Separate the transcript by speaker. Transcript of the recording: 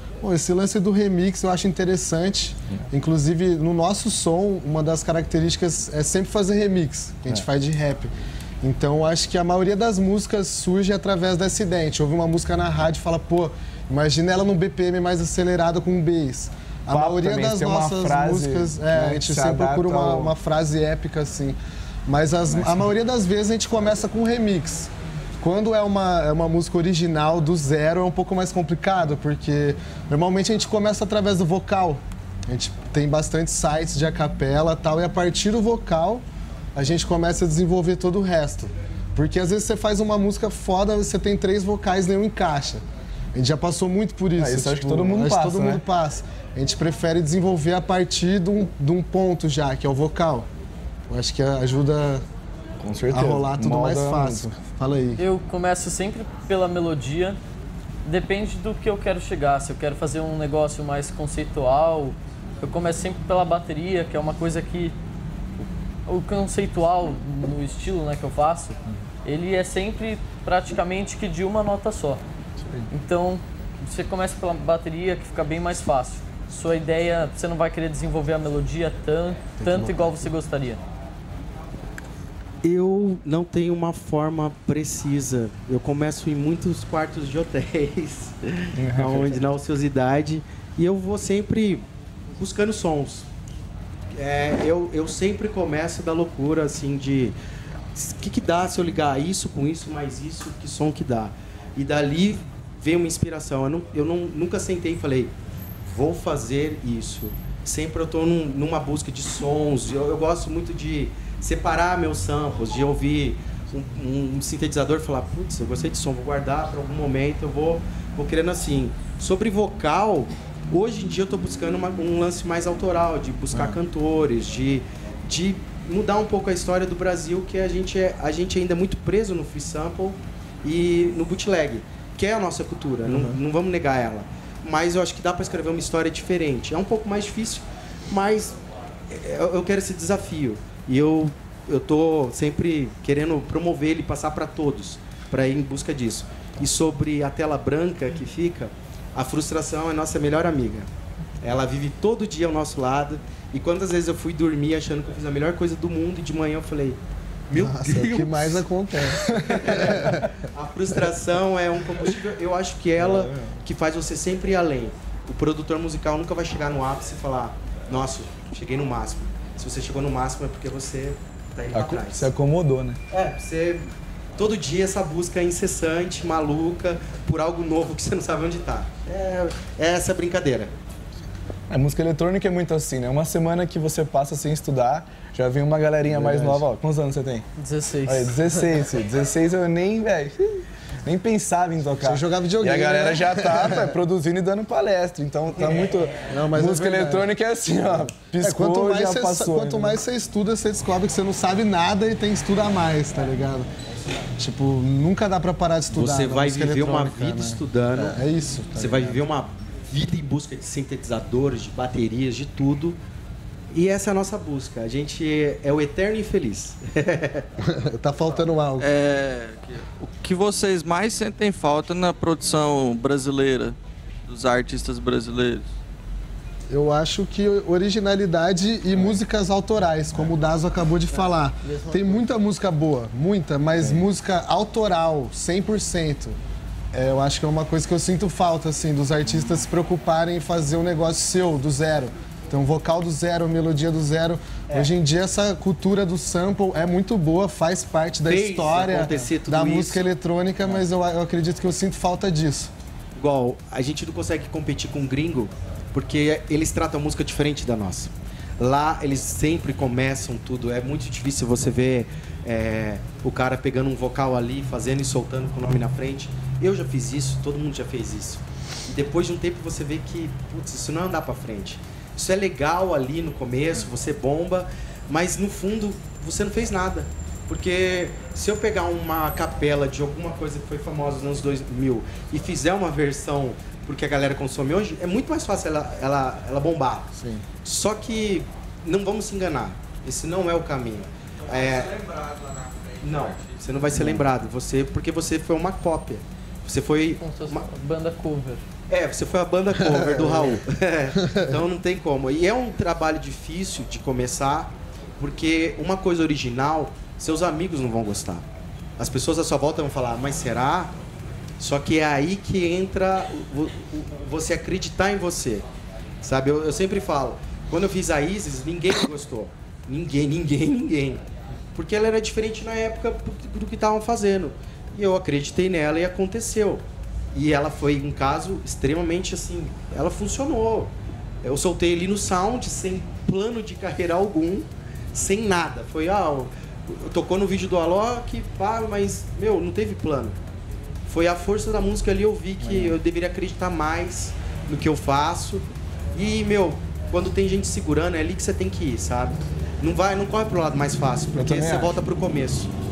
Speaker 1: Bom, esse lance do remix eu acho interessante. Inclusive, no nosso som, uma das características é sempre fazer remix, que a gente
Speaker 2: É.
Speaker 1: faz de rap. Então, eu acho que a maioria das músicas surge através dessa ideia. A gente ouve uma música na rádio e fala, pô, imagina ela num BPM mais acelerado com um bass. A maioria
Speaker 2: também,
Speaker 1: das nossas
Speaker 2: frase,
Speaker 1: músicas,
Speaker 2: né,
Speaker 1: é, a gente
Speaker 2: se
Speaker 1: sempre procura uma,
Speaker 2: ao-
Speaker 1: uma frase épica, assim. Mas as- a maioria das vezes a gente começa com remix. Quando é uma, é uma música original do zero é um pouco mais complicado, porque normalmente a gente começa através do vocal. A gente tem bastante sites de acapela tal, e a partir do vocal a gente começa a desenvolver todo o resto. Porque às vezes você faz uma música foda, você tem três vocais, nenhum encaixa. A gente já passou muito por isso.
Speaker 2: Ah, isso acho que todo mundo passa,
Speaker 1: todo
Speaker 2: né?
Speaker 1: mundo passa. A gente prefere desenvolver a partir de um, de um ponto já, que é o vocal. Eu acho que ajuda
Speaker 2: Com
Speaker 1: a rolar tudo mais
Speaker 2: Molda
Speaker 1: fácil. Fala aí.
Speaker 3: Eu começo sempre pela melodia. Depende do que eu quero chegar. Se eu quero fazer um negócio mais conceitual, eu começo sempre pela bateria, que é uma coisa que o conceitual no estilo, né, que eu faço, ele é sempre praticamente que de uma nota só. Então, você começa pela bateria que fica bem mais fácil. sua ideia, você não vai querer desenvolver a melodia tanto, tanto igual você gostaria?
Speaker 4: Eu não tenho uma forma precisa. Eu começo em muitos quartos de hotéis, onde na ociosidade, e eu vou sempre buscando sons. É, eu, eu sempre começo da loucura, assim, de o que, que dá se eu ligar isso com isso, mais isso, que som que dá. E dali vem uma inspiração. Eu, não, eu não, nunca sentei e falei, vou fazer isso. Sempre eu estou num, numa busca de sons. Eu, eu gosto muito de separar meus samples, de ouvir um, um sintetizador e falar, putz, eu gostei de som, vou guardar para algum momento, eu vou, vou querendo assim. Sobre vocal, hoje em dia eu estou buscando uma, um lance mais autoral, de buscar cantores, de, de mudar um pouco a história do Brasil, que a gente, é, a gente ainda é muito preso no free sample e no bootleg, que é a nossa cultura, não, não vamos negar ela. Mas eu acho que dá para escrever uma história diferente. É um pouco mais difícil, mas eu, eu quero esse desafio. E eu eu tô sempre querendo promover ele, passar para todos, para ir em busca disso. E sobre a tela branca que fica, a frustração é nossa melhor amiga. Ela vive todo dia ao nosso lado. E quantas vezes eu fui dormir achando que eu fiz a melhor coisa do mundo e de manhã eu falei, meu
Speaker 1: Nossa,
Speaker 4: Deus!
Speaker 1: é o que mais acontece.
Speaker 4: A frustração é um combustível, eu acho que ela que faz você sempre ir além. O produtor musical nunca vai chegar no ápice e falar, nossa, cheguei no máximo. Se você chegou no máximo é porque você tá indo pra
Speaker 2: Aco-
Speaker 4: trás.
Speaker 2: Se acomodou, né?
Speaker 4: É, você todo dia essa busca incessante, maluca, por algo novo que você não sabe onde tá. É, é essa brincadeira.
Speaker 2: A música eletrônica é muito assim, né? Uma semana que você passa sem estudar, já vem uma galerinha mais
Speaker 1: Verdade.
Speaker 2: nova. Ó, quantos anos você tem?
Speaker 3: 16.
Speaker 2: Olha, 16, filho. 16 eu nem, velho, nem pensava em tocar.
Speaker 1: Você jogava videogame,
Speaker 2: E a galera
Speaker 1: né?
Speaker 2: já tá pá, produzindo e dando palestra. Então tá muito.
Speaker 1: Não, mas é
Speaker 2: música
Speaker 1: verdade.
Speaker 2: eletrônica é assim, ó. Piscou,
Speaker 1: É, quanto mais,
Speaker 2: já
Speaker 1: você,
Speaker 2: passou.
Speaker 1: quanto
Speaker 2: né?
Speaker 1: mais você estuda, você descobre que você não sabe nada e tem que estudar mais, tá ligado? Tipo, nunca dá pra parar de estudar.
Speaker 4: Você
Speaker 1: na
Speaker 4: vai viver uma vida
Speaker 1: né?
Speaker 4: estudando.
Speaker 1: É, é isso. tá
Speaker 4: Você vai
Speaker 1: ligado?
Speaker 4: viver uma vida em busca de sintetizadores, de baterias, de tudo. E essa é a nossa busca. A gente é o eterno infeliz.
Speaker 1: tá faltando algo.
Speaker 5: É, o que vocês mais sentem falta na produção brasileira, dos artistas brasileiros?
Speaker 1: Eu acho que originalidade e músicas autorais, como o Dazo acabou de falar. Tem muita música boa, muita, mas música autoral, 100%. É, eu acho que é uma coisa que eu sinto falta, assim, dos artistas se preocuparem em fazer um negócio seu, do zero. Então, vocal do zero, melodia do zero. Hoje em dia, essa cultura do sample é muito boa, faz parte da
Speaker 4: Fez
Speaker 1: história da
Speaker 4: isso.
Speaker 1: música eletrônica, mas eu, eu acredito que eu sinto falta disso.
Speaker 4: Igual, a gente não consegue competir com gringo porque eles tratam a música diferente da nossa. Lá eles sempre começam tudo. É muito difícil você ver é, o cara pegando um vocal ali, fazendo e soltando com o nome na frente. Eu já fiz isso, todo mundo já fez isso. E depois de um tempo você vê que, putz, isso não andar pra frente. Isso é legal ali no começo, você bomba, mas no fundo você não fez nada. Porque se eu pegar uma capela de alguma coisa que foi famosa nos anos 2000 e fizer uma versão porque a galera consome hoje, é muito mais fácil ela, ela, ela bombar.
Speaker 1: Sim.
Speaker 4: Só que não vamos se enganar. Esse não é o caminho. É... Não, você não vai ser lembrado. Você, porque você foi uma cópia. Você foi uma,
Speaker 3: banda cover.
Speaker 4: é, você foi a banda cover do Raul. É, então não tem como. E é um trabalho difícil de começar, porque uma coisa original, seus amigos não vão gostar. As pessoas à sua volta vão falar, mas será? Só que é aí que entra você acreditar em você. Sabe, eu, eu sempre falo, quando eu fiz a Isis, ninguém gostou. Ninguém, ninguém, ninguém. Porque ela era diferente na época do- que estavam fazendo. E eu acreditei nela e aconteceu. E ela foi um caso extremamente assim, ela funcionou. Eu soltei ali no sound sem plano de carreira algum, sem nada. Foi, ah, tocou no vídeo do Alok, pá, mas, meu, não teve plano. Foi a força da música ali, eu vi que eu deveria acreditar mais no que eu faço. E, meu, quando tem gente segurando, é ali que você tem que ir, sabe? Não vai, não corre pro lado mais fácil, porque você
Speaker 2: acho.
Speaker 4: volta pro começo.